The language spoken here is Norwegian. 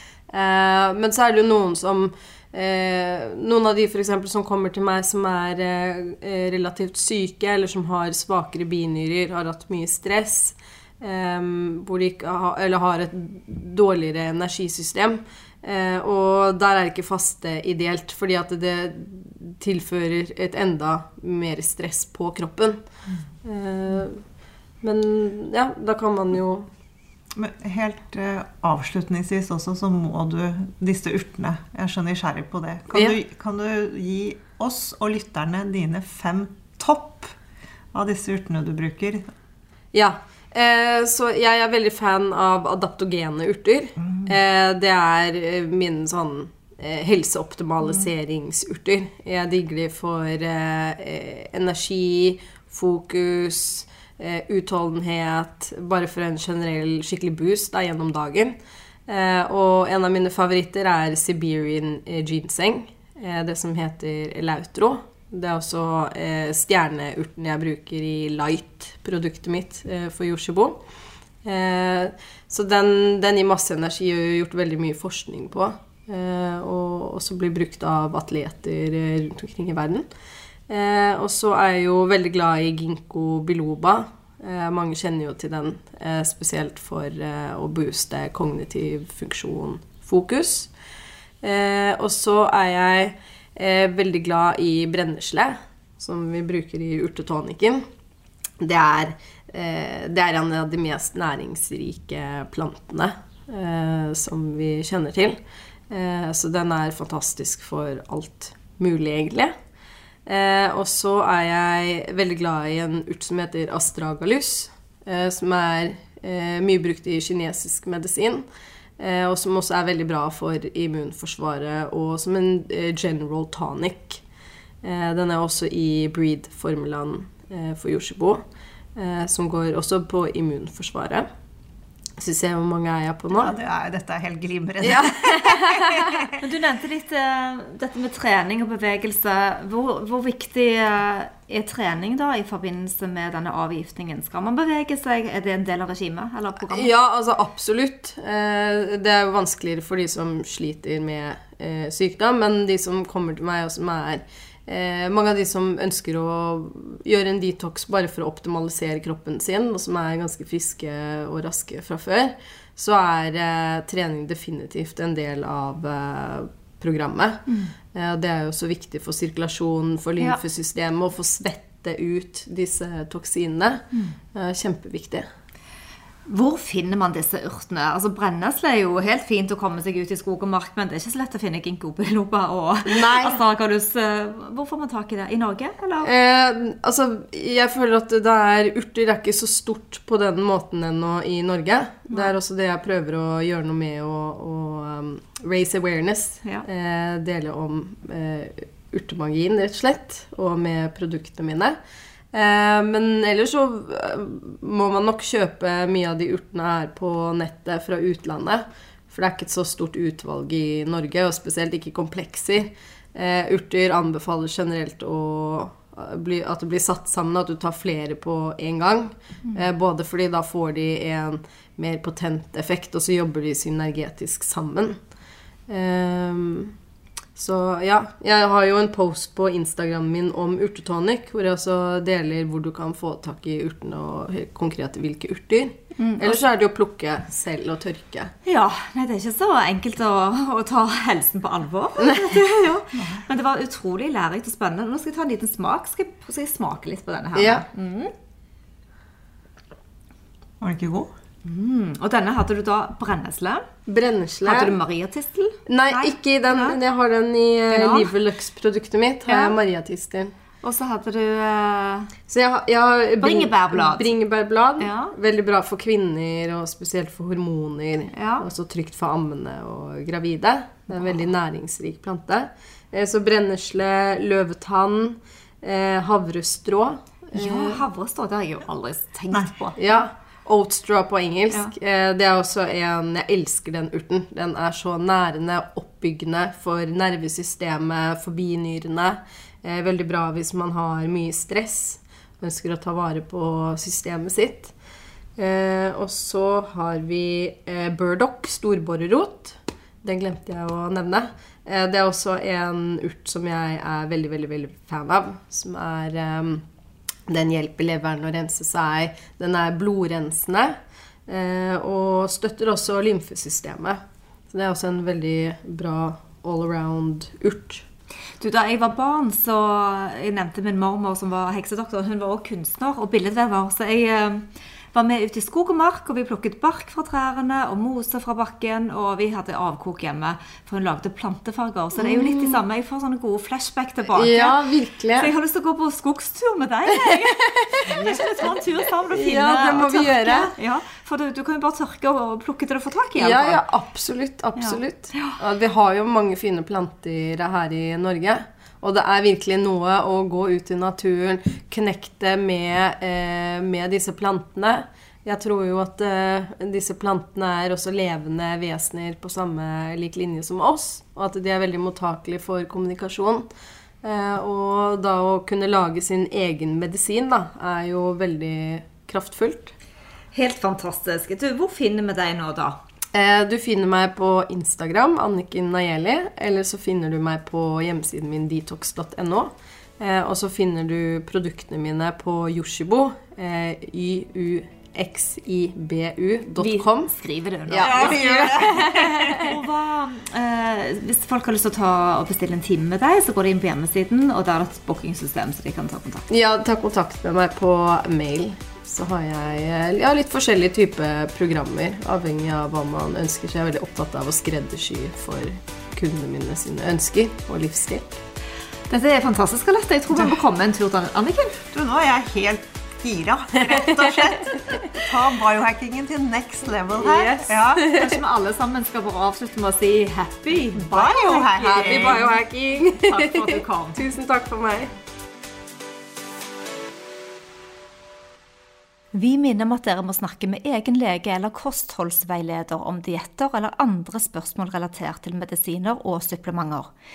Eh, men så er det jo noen som eh, Noen av de for eksempel som kommer til meg som er eh, relativt syke, eller som har svakere binyrer, har hatt mye stress. Hvor de har, eller har et dårligere energisystem. Eh, og der er ikke faste ideelt, fordi at det tilfører et enda mer stress på kroppen. Eh, men ja, da kan man jo helt uh, avslutningsvis også, så må du disse urtene. Jeg er så nysgjerrig på det. Kan, Ja. du, kan du gi oss og lytterne dine fem topp av disse urtene du bruker? Ja. Eh, så jeg er veldig fan av adaptogene urter. Eh, det er eh, min sånn eh, helseoptimaliseringsurter. Jeg digger de for eh, energi, fokus, utholdenhet, bare for en generell skikkelig boost da, gjennom dagen. Eh, og en av mine favoritter er Siberian eh, ginseng. Eh, det som heter Lautro. Det er også eh, stjerneurten jeg bruker i Light-produktet mitt eh, for. Eh, så den, den, gir masse energi og har gjort veldig mye forskning på. Eh, og også blir brukt av atleter eh, rundt omkring i verden. Eh, og så er jeg jo veldig glad i ginkgo biloba. mange kjenner jo til den spesielt for å booste kognitiv funksjon, fokus. og så er jeg Eh, veldig glad i brennesle, som vi bruker i urtetonikken. Det er, eh, det er en av de mest næringsrike plantene eh, som vi kjenner til. Eh, så den er fantastisk for alt mulig, egentlig. Eh, og så er jeg veldig glad i en urt som heter astragalus, eh, som er mye brukt i kinesisk medisin. Eh, og som også er veldig bra for immunforsvaret, og som en eh, general tonic. Eh, den er også i breed-formelen for Yoshibo, som går også på immunforsvaret. Skal vi se hvor mange er jeg på nå? Ja, det er, dette er helt glimrende. Ja. Men du nevnte litt uh, dette med trening og bevegelse. Hvor, hvor, viktig uh, er trening da i forbindelse med denne avgiftningen? Skal man bevege seg? Er det en del av regimet eller programmet? Ja, altså absolutt. Uh, det er jo vanskeligere for de som sliter med sykdom, men de som kommer til meg og som er Eh, mange av de som ønsker å gjøre en detox bare for å optimalisere kroppen sin, og som er ganske friske og raske fra før, så er eh, trening definitivt en del av eh, programmet. Mm. Eh, det er jo så viktig for sirkulasjonen, for lymfesystemet, å få svette ut disse toksinene. Mm. Eh, kjempeviktig. Hvor finner man disse urtene? Altså Brennesle er jo helt fint å komme seg ut i skog og mark, men det er ikke så lett å finne ginkgobiloba og astragalus. Hvor får man tak i det? I Norge, eller? Eh, altså, jeg føler at det er urter er ikke så stort på den måten ennå i Norge. Det er også det jeg prøver å gjøre noe med å, å um, raise awareness. Ja. Eh, dele om eh, urtemagien, rett og slett, og med produktene mine. Eh, men ellers så eh, må man nok kjøpe mye av de urtene her på nettet fra utlandet. For det er ikke et så stort utvalg i Norge, og spesielt ikke komplekser. Eh, urter anbefaler generelt å bli, at det blir satt sammen, at du tar flere på en gang. Mm. både fordi da får de en mer potent effekt, og så jobber de synergetisk sammen. Um, så ja, jeg har jo en post på Instagram min om urtetonic, hvor jeg også deler hvor du kan få tak i urtene og konkret hvilke urter. Mm, Eller så er det jo å plukke selv og tørke. Ja, nei, det er ikke så enkelt å, å ta helsen på alvor. ja. Men det var utrolig lærerikt og spennende. Nå skal jeg ta en liten smak. Skal jeg, skal jeg smake litt på denne her? Ja. Mm. Var den ikke god? Mm. Og denne hadde du da brennesle. Brennesle. Hadde du mariatistel? Nei, Nei, ikke i den. Nei. Jeg har den i uh, ja. Livelux-produktet mitt. Har ja. jeg mariatistel. Og så hadde du uh, Så jeg, jeg bringebærblad. Bringebærblad. Ja. Veldig bra for kvinner, og spesielt for hormoner. Ja. Også trygt for ammende og gravide. Det er en veldig næringsrik plante. Eh, så brennesle, løvetann, eh, havrestrå. Ja, havrestrå. Det har jeg jo aldri tenkt Nei. på. Ja, Oatstraw på engelsk. Ja. Eh, det er også en Jeg elsker den urten. Den er så nærende, oppbyggende for nervesystemet, for binyrene. Eh, veldig bra hvis man har mye stress og ønsker å ta vare på systemet sitt. Eh, og så har vi burdock, storborrerot. Den glemte jeg å nevne. Det er også en urt som jeg er veldig, veldig, veldig fan av. Som er den hjelper leveren å rense seg. Den er blodrensende. Eh, og støtter også lymfesystemet. Så det er også en veldig bra all around urt. Du, Da jeg var barn, så Jeg nevnte min mormor som var heksedoktor. Hun var også kunstner og billedvever. Så jeg eh, var med ute i skog og mark, og vi plukket bark fra trærne og mose fra bakken. Og vi hadde avkok hjemme, for hun lagde plantefarger. Så det er jo litt det mm. samme. Jeg får sånne gode flashback tilbake. Ja, virkelig. Så jeg har lyst til å gå på skogstur med deg. Jeg. Jeg skal ta en tur sammen og finner ja, det må og vi gjøre. Ja, for du, du, kan jo bare tørke og plukke til du får tak i. Ja, ja, absolutt. Absolutt. Ja. vi har jo mange fine planter her i Norge. Og det er virkelig noe å gå ut i naturen, knekte med, eh, med disse plantene. Jeg tror jo at eh, disse plantene er også levende vesener på samme lik linje som oss, og at de er veldig mottakelige for kommunikasjon. Eh, og da å kunne lage sin egen medisin, da, er jo veldig kraftfullt. Helt fantastisk. Du, hvor finner vi deg nå, da? Eh, du finner meg på Instagram, Anniken Nayeli, eller så finner du meg på hjemmesiden min detox.no. Eh, og så finner du produktene mine på Yoshibo, eh, yuxibu.com. Vi skriver det nå. Ja, vi gjør det. Og hva, eh, hvis folk har lyst til å ta og bestille en time med deg, så går de inn på hjemmesiden, og der er et bookingsystem, så de kan ta kontakt. Ja, ta kontakt med meg på mail. Så har jeg eh, ja, litt forskjellige typer programmer, avhengig av hva man ønsker. Så jeg er veldig opptatt av å skreddersy for kundene mine sine ønsker og livsstil. Dette er fantastisk, Alette. Jeg tror vi må komme en tur til Anniken. Du, nå er jeg helt gira, rett og slett. Ta biohackingen til next level her. Yes. Ja. Kanskje vi alle sammen skal bare avslutte med å si happy Biohacking. Happy biohacking! Takk for at du kom. Tusen takk for meg. Vi minner om at dere må snakke med egen lege eller kostholdsveileder om dietter eller andre spørsmål relatert til medisiner og supplementer.